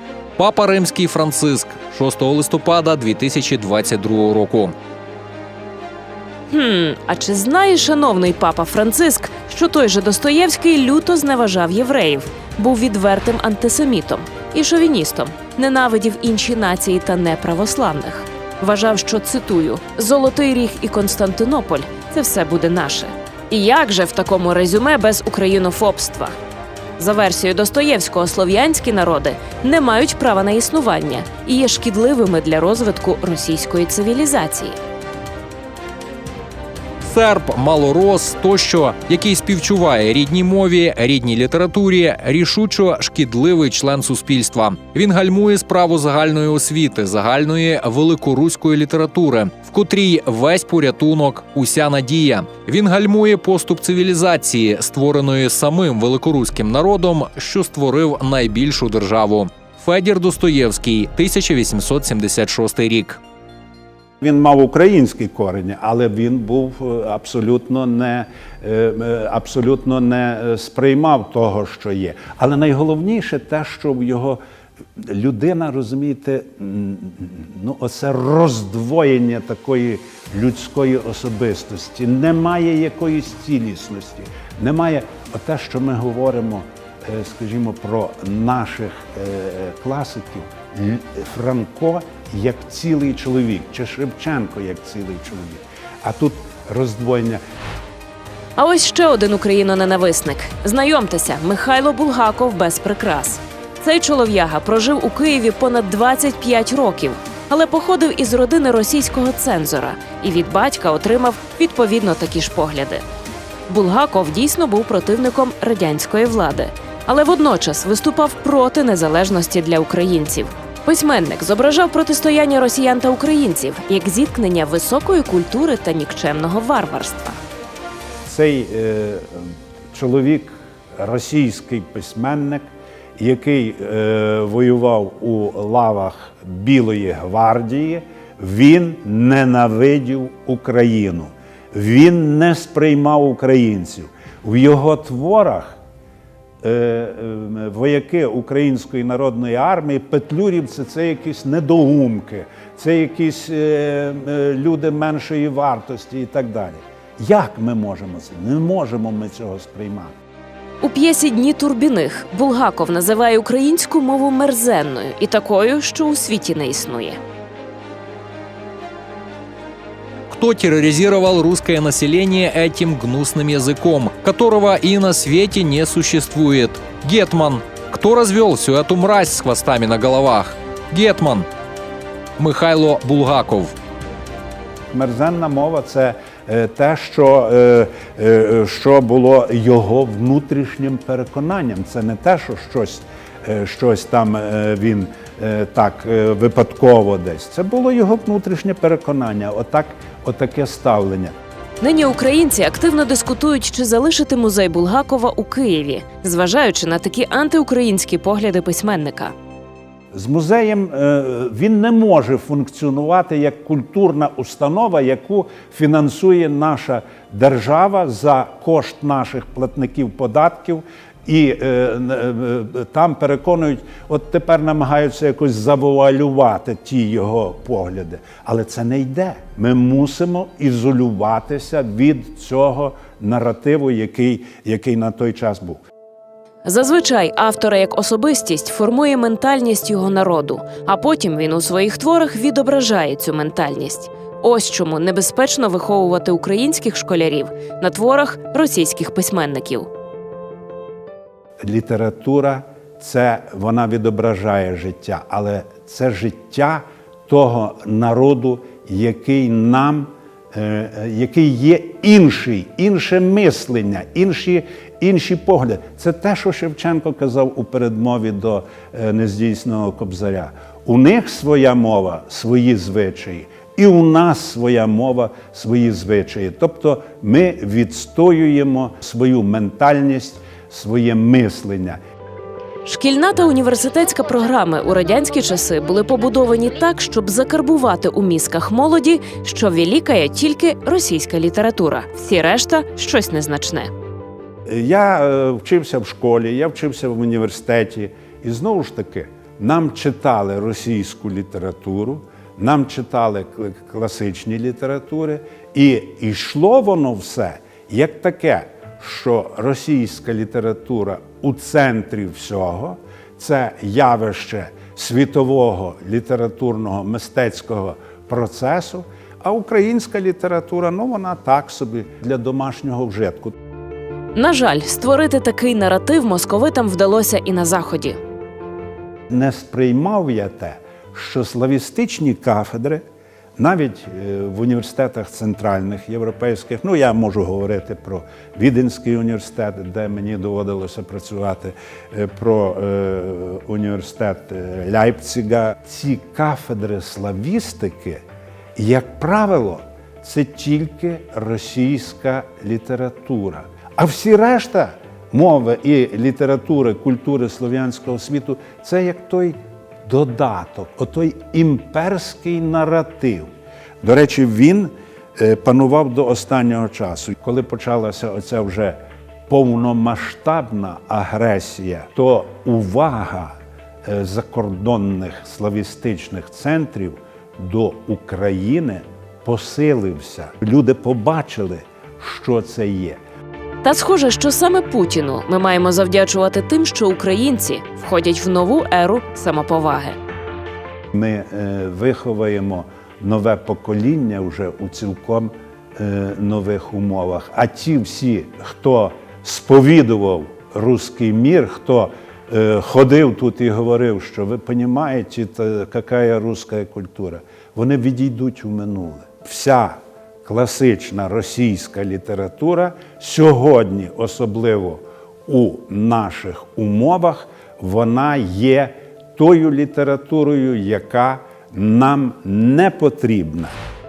Папа Римський Франциск 6 листопада 2022 року. Хм, а чи знає шановний папа Франциск, що той же Достоєвський люто зневажав євреїв, був відвертим антисемітом і шовіністом, ненавидів інші нації та неправославних. Вважав, що цитую: Золотий ріг і Константинополь це все буде наше. І як же в такому резюме без українофобства? За версією Достоєвського, слов'янські народи не мають права на існування і є шкідливими для розвитку російської цивілізації. Серб, малорос тощо, який співчуває рідній мові, рідній літературі, рішучо шкідливий член суспільства. Він гальмує справу загальної освіти, загальної великоруської літератури, в котрій весь порятунок, уся надія. Він гальмує поступ цивілізації, створеної самим великоруським народом, що створив найбільшу державу. Федір Достоєвський, 1876 рік. Він мав українські корені, але він був е, абсолютно не, е, е, абсолютно не сприймав того, що є. Але найголовніше те, що в його людина, розумієте, ну, оце роздвоєння такої людської особистості, немає якоїсь цілісності, немає те, що ми говоримо. скажімо, про наших класиків, Франко як цілий чоловік, чи Шевченко як цілий чоловік. А тут роздвоєння. А ось ще один україноненависник. Знайомтеся, Михайло Булгаков без прикрас. Цей чолов'яга прожив у Києві понад 25 років, але походив із родини російського цензора і від батька отримав відповідно такі ж погляди. Булгаков дійсно був противником радянської влади, але водночас виступав проти незалежності для українців. Письменник зображав протистояння росіян та українців як зіткнення високої культури та нікчемного варварства. Цей е, чоловік, російський письменник, який е, воював у лавах Білої гвардії, він ненавидів Україну. Він не сприймав українців. В його творах вояки Української народної армії, петлюрівці це якісь недоумки, це якісь е, е, люди меншої вартості і так далі. Як ми можемо це? Не можемо ми цього сприймати. У п'єсі Дні Турбіних Булгаков називає українську мову мерзенною і такою, що у світі не існує кто терроризировал русское население этим гнусным языком, которого и на свете не существует. Гетман. Кто развел всю эту мразь с хвостами на головах? Гетман. Михайло Булгаков. Мерзенна мова це е, те, що е, е, що було його внутрішнім переконанням. Це не те, що щось щось там він так випадково десь. Це було його внутрішнє переконання. Отак. От отаке ставлення. Нині українці активно дискутують, чи залишити музей Булгакова у Києві, зважаючи на такі антиукраїнські погляди письменника. З музеєм е, він не може функціонувати як культурна установа, яку фінансує наша держава за кошт наших платників податків. І е, е, е, там переконують, от тепер намагаються якось завуалювати ті його погляди. Але це не йде. Ми мусимо ізолюватися від цього наративу, який, який на той час був. Зазвичай автора як особистість формує ментальність його народу, а потім він у своїх творах відображає цю ментальність. Ось чому небезпечно виховувати українських школярів на творах російських письменників. Література це вона відображає життя, але це життя того народу, який нам, е, який є інший, інше мислення, інші, інші погляди. Це те, що Шевченко казав у передмові до е, нездійсного кобзаря. У них своя мова, свої звичаї. І у нас своя мова, свої звичаї. Тобто ми відстоюємо свою ментальність, своє мислення. Шкільна та університетська програми у радянські часи були побудовані так, щоб закарбувати у мізках молоді, що великає тільки російська література. Всі решта щось незначне. Я е, вчився в школі, я вчився в університеті, і знову ж таки нам читали російську літературу, нам читали класичні літератури, і йшло воно все як таке, що російська література у центрі всього це явище світового літературного мистецького процесу. А українська література, ну вона так собі для домашнього вжитку. На жаль, створити такий наратив московитам вдалося і на заході. не сприймав я те, що славістичні кафедри, навіть е, в університетах центральних європейських, ну я можу говорити про Віденський університет, де мені доводилося працювати, е, про е, університет Ляйпціга. Ці кафедри славістики, як правило, це тільки російська література. А всі решта мови і літератури, культури слов'янського світу це як той додаток, отой імперський наратив. До речі, він е, панував до останнього часу. Коли почалася оця вже повномасштабна агресія, то увага е, закордонних славістичних центрів до України посилився. Люди побачили, що це є. Та схоже, що саме Путіну ми маємо завдячувати тим, що українці входять в нову еру самоповаги. Ми е, виховаємо нове покоління вже у цілком е, нових умовах. А ті всі, хто сповідував руський мір, хто е, ходив тут і говорив, що ви розумієте, яка руська культура, вони відійдуть у минуле. Вся класична російська література сьогодні, особливо у наших умовах, вона є тою літературою, яка нам не потрібна.